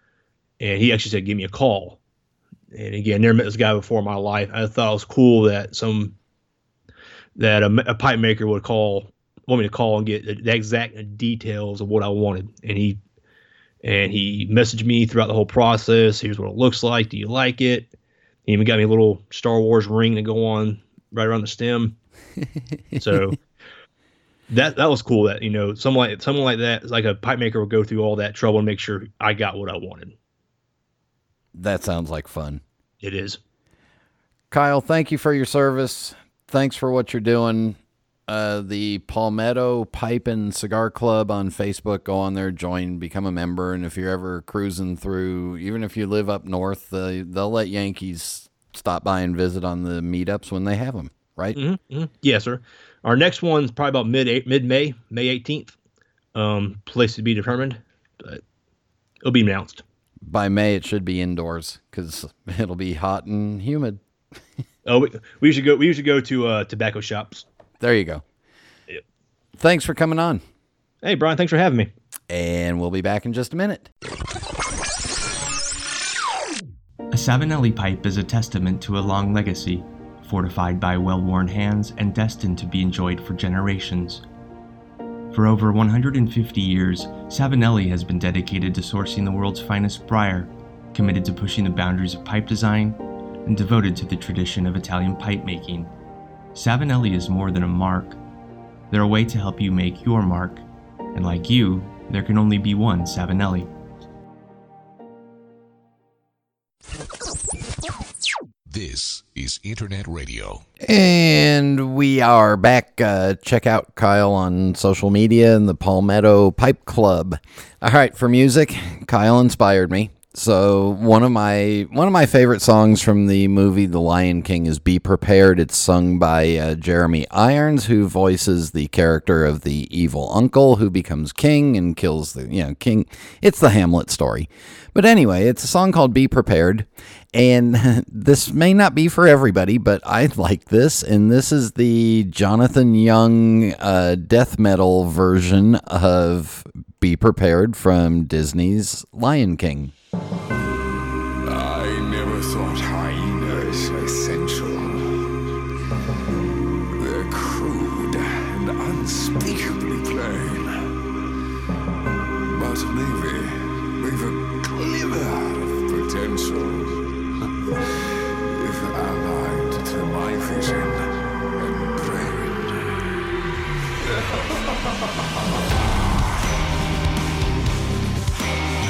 and he actually said, give me a call. And again, never met this guy before in my life. I thought it was cool that some that a, a pipe maker would call want me to call and get the exact details of what I wanted, and he and he messaged me throughout the whole process. Here's what it looks like. Do you like it? He even got me a little Star Wars ring to go on right around the stem. so that that was cool. That you know, someone like someone like that, like a pipe maker, would go through all that trouble and make sure I got what I wanted. That sounds like fun. It is. Kyle, thank you for your service. Thanks for what you're doing uh, the Palmetto Pipe and Cigar Club on Facebook. Go on there, join, become a member, and if you're ever cruising through, even if you live up north, uh, they'll let Yankees stop by and visit on the meetups when they have them. Right? Mm-hmm, mm-hmm. Yes, sir. Our next one's probably about mid mid May, May 18th. Um, place to be determined, but it'll be announced. By May, it should be indoors because it'll be hot and humid. oh, we, we should go. We usually go to uh, tobacco shops. There you go. Yep. Thanks for coming on. Hey, Brian, thanks for having me. And we'll be back in just a minute. A Savinelli pipe is a testament to a long legacy, fortified by well worn hands and destined to be enjoyed for generations. For over 150 years, Savinelli has been dedicated to sourcing the world's finest briar, committed to pushing the boundaries of pipe design, and devoted to the tradition of Italian pipe making. Savinelli is more than a mark. They're a way to help you make your mark, and like you, there can only be one Savinelli. This is Internet Radio. And we are back. Uh, check out Kyle on social media and the Palmetto Pipe Club. All right, for music, Kyle inspired me. So one of my one of my favorite songs from the movie The Lion King is "Be Prepared." It's sung by uh, Jeremy Irons, who voices the character of the evil uncle who becomes king and kills the you know king. It's the Hamlet story, but anyway, it's a song called "Be Prepared," and this may not be for everybody, but I like this, and this is the Jonathan Young uh, death metal version of "Be Prepared" from Disney's Lion King. I never thought hyenas essential. They're crude and unspeakably plain. But maybe they've a glimmer of potential. if allied to my vision and brain.